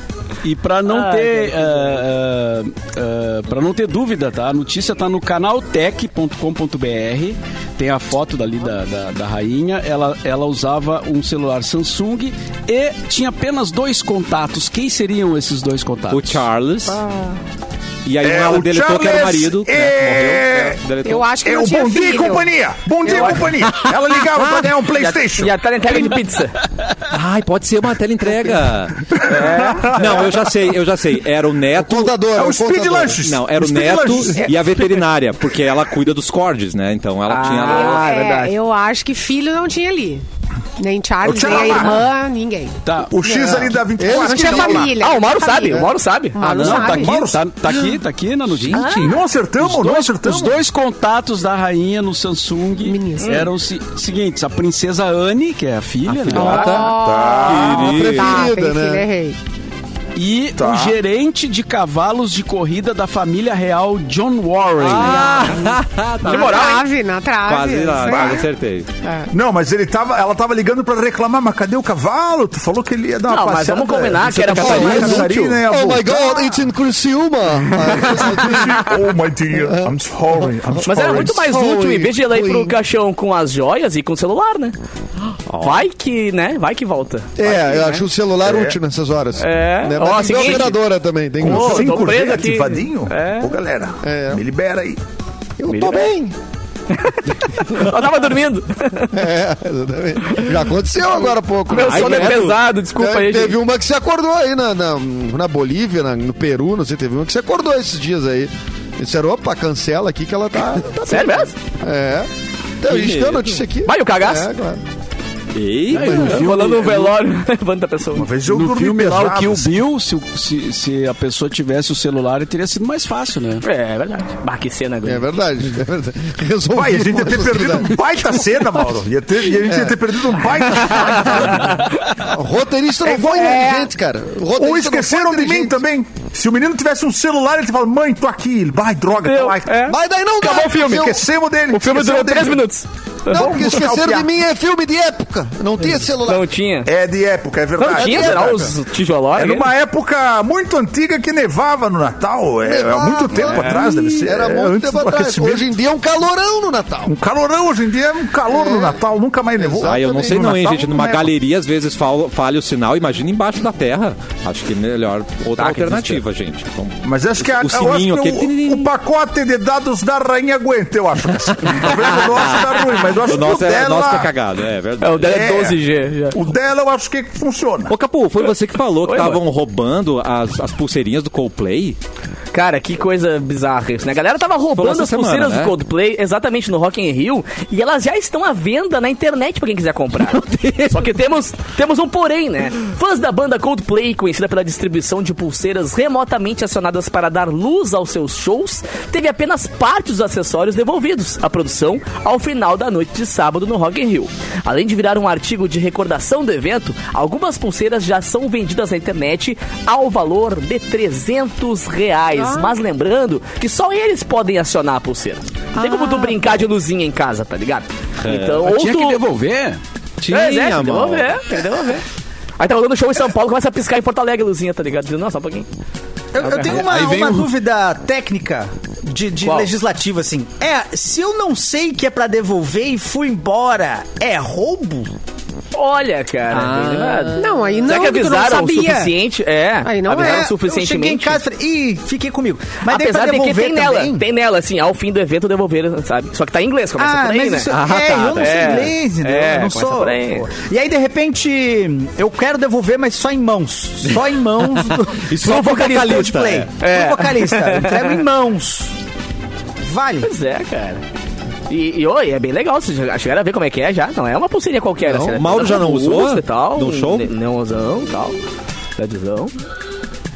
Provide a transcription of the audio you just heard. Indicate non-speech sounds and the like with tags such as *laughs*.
E para não ter ah, ah, ah, pra não ter dúvida, tá? A notícia tá no canaltech.com.br. Tem a foto dali da, da, da rainha. Ela, ela usava um celular Samsung e tinha apenas dois contatos. Quem seriam esses dois contatos? O Charles E aí um ela o deletou que era o marido. né, é- que morreu, deletou. Eu acho que é não o tinha Bom Dia e filho. Companhia. Bom Dia e Companhia. Ela ligava pra ganhar um Playstation. Já tá na entrega de pizza. Ai, pode ser uma tela entrega. Não, eu já sei, eu já sei. Era o neto. O contador, É o o Speed contador. Lanches. Não, era O o, Speed neto Lanches. e a veterinária, porque ela cuida dos cordes, né? Então ela tinha lá. Ah, eu, é, eu acho que filho não tinha ali. Nem Charles, Eu nem tinha a lá. irmã, ninguém. Tá. O X ali dá 24. Não tinha Não, família. Ah, o Mauro não tinha sabe, família. o Mauro sabe. Ah, O Mauro não, tá sabe. aqui, tá, tá aqui, tá aqui na notícia. Ah, Não acertamos, Os não dois, então. acertamos. os dois contatos da rainha no Samsung eram os se- seguintes: a princesa Anne, que é a filha, né? Tá, Ah, Querida. Tá, tem Querida, filho, né? errei. e Tá. o gerente de cavalos de corrida da família real John Warren. Ah, tá. Na trave, na trave. Quase isso é lá, aí. quase acertei. Não, mas ele tava, ela tava ligando pra reclamar, mas cadê o cavalo? Tu falou que ele ia dar uma Não, mas passeada. é vamos combinar que era Santa pra Catarina, ser mais útil. Catarina, ia Oh my voltar. god, *laughs* it's in Criciúma. Oh my dear, I'm sorry, I'm sorry. Mas era muito mais Sorry, útil em vez de ela ir pro sorry. caixão com as joias e com o celular, né? Vai que, né? Vai que volta. É, eu acho o celular útil nessas horas. É. Né? Ó, Mas tem que ver seguinte. a operadora também, tem que Ô, ver. Sem tô preso correr aqui. ativadinho? É. Ô galera, É. me libera aí. Eu tô bem. Ela tava dormindo. É, *laughs* exatamente. Já aconteceu agora há pouco. Meu Aí sono é teve- pesado, desculpa aí, É, Teve gente. uma que se acordou aí na, na, na Bolívia, na- no Peru, não sei, teve uma que se acordou esses dias aí. E disseram, opa, cancela aqui que ela *laughs* tá. tá Sério bem. mesmo? É. Então, a gente tem a notícia aqui. Vai, o cagaço? É, claro. Eita, Rolando um velório, levanta a pessoa. Uma vez eu No dormi filme lá, o pesado. Kill Bill, se, o- se, se a pessoa tivesse o celular, teria sido mais fácil, né? É, é verdade. Bah, que cena, É agora. verdade, é verdade. Resolveu. Pai, a gente ia ter perdido um baita cena, Mauro. Ia ter, e a gente ia ter perdido um baita É. cena. Roteirista não foi inteligente, cara. Roteirista não É Ou foi esqueceram de mim inteligente. também. Se o menino tivesse um celular, ele fala, mãe, tô aqui. Ele, Vai, droga, tá Deu, lá. é. Mas daí não dá. Acabou o filme. porque- Esquecemos dele. O filme durou Esquecemos 3 dele. minutos. Não, porque buscar o esqueceram piá. de mim, é filme de época. Não tinha celular. Não tinha. É de época, é verdade. Não tinha, é será? verdade. Os tijolóis. É né? numa época muito antiga que nevava no Natal. É, Levava. né? há muito tempo atrás, deve ser. Era é, muito antes tempo do atrás. aquecimento. Hoje em dia é um calorão no Natal. Um calorão hoje em dia é um calor no Natal, nunca mais nevou. Exato. Aí eu não sei No não, hein, Natal, gente. Numa não é. galeria, às vezes fal- falha o sinal. Imagina embaixo da terra. Acho que melhor outra Tá, que alternativa, gente. Então, Mas acho que, a, O eu sininho, acho que aquele- o, o pacote de dados da rainha aguenta, eu acho. Talvez o nosso tá ruim, mas eu acho o nosso que o é, dela... o nosso que é cagado, é É, verdade. o dela é É. 12G. Já. O dela eu acho que funciona. Ô, Capu, foi você que falou que Oi, estavam roubando as, as pulseirinhas do Coldplay? Cara, que coisa bizarra isso, né? A galera tava roubando essa as pulseiras semana, né? do Coldplay exatamente no Rock in Rio e elas já estão à venda na internet pra quem quiser comprar. Só que temos, temos um porém, né? Fãs da banda Coldplay, conhecida pela distribuição de pulseiras remotamente acionadas para dar luz aos seus shows, teve apenas parte dos acessórios devolvidos à produção ao final da noite de sábado no Rock in Rio. Além de virar um artigo de recordação do evento, algumas pulseiras já são vendidas na internet ao valor de 300 reais. Mas lembrando que só eles podem acionar a pulseira. Não tem como tu brincar de luzinha em casa, tá ligado? Então, ou É. Tinha tu... que devolver. Tinha, é, é, tem que mano. devolver, tem que devolver. Aí tá rolando show em São Paulo, começa a piscar em Porto Alegre a luzinha, tá ligado? Dizendo, não, só um pouquinho. Né? Eu, eu tenho uma, Aí vem uma o- dúvida técnica de, de Qual? legislativa, assim. É, se eu não sei que é pra devolver e fui embora, é roubo? Olha, cara. Ah. tem- Não, aí Será não, que é porque tu não avisaram o sabia. suficiente? É, Aí não avisaram é. o Eu cheguei em suficientemente. casa e falei, ih, fiquei comigo. Mas daí pra Apesar de que devolver tem nela, também- tem nela, assim, ao fim do evento devolver, sabe? Só que tá em inglês, começa Ah, por aí, mas né? isso Ah, é, tá, eu não tá, sei é. inglês, entendeu? É, eu não começa sou. por aí. pô. E aí, de repente, eu quero devolver, mas só em mãos. Só em mãos. *laughs* Do... E só do vocalista do vocalista, Coldplay. é. Do vocalista. Eu Entrego em mãos. Vale. Pois é, cara. E, e oi, é bem legal, vocês já chegaram a ver como é que é já. Não é uma pulseirinha qualquer. Não, assim, ela é Mauro toda já não robusta usou? e Tal, No show? ne- Neonzão e tal. LEDzão.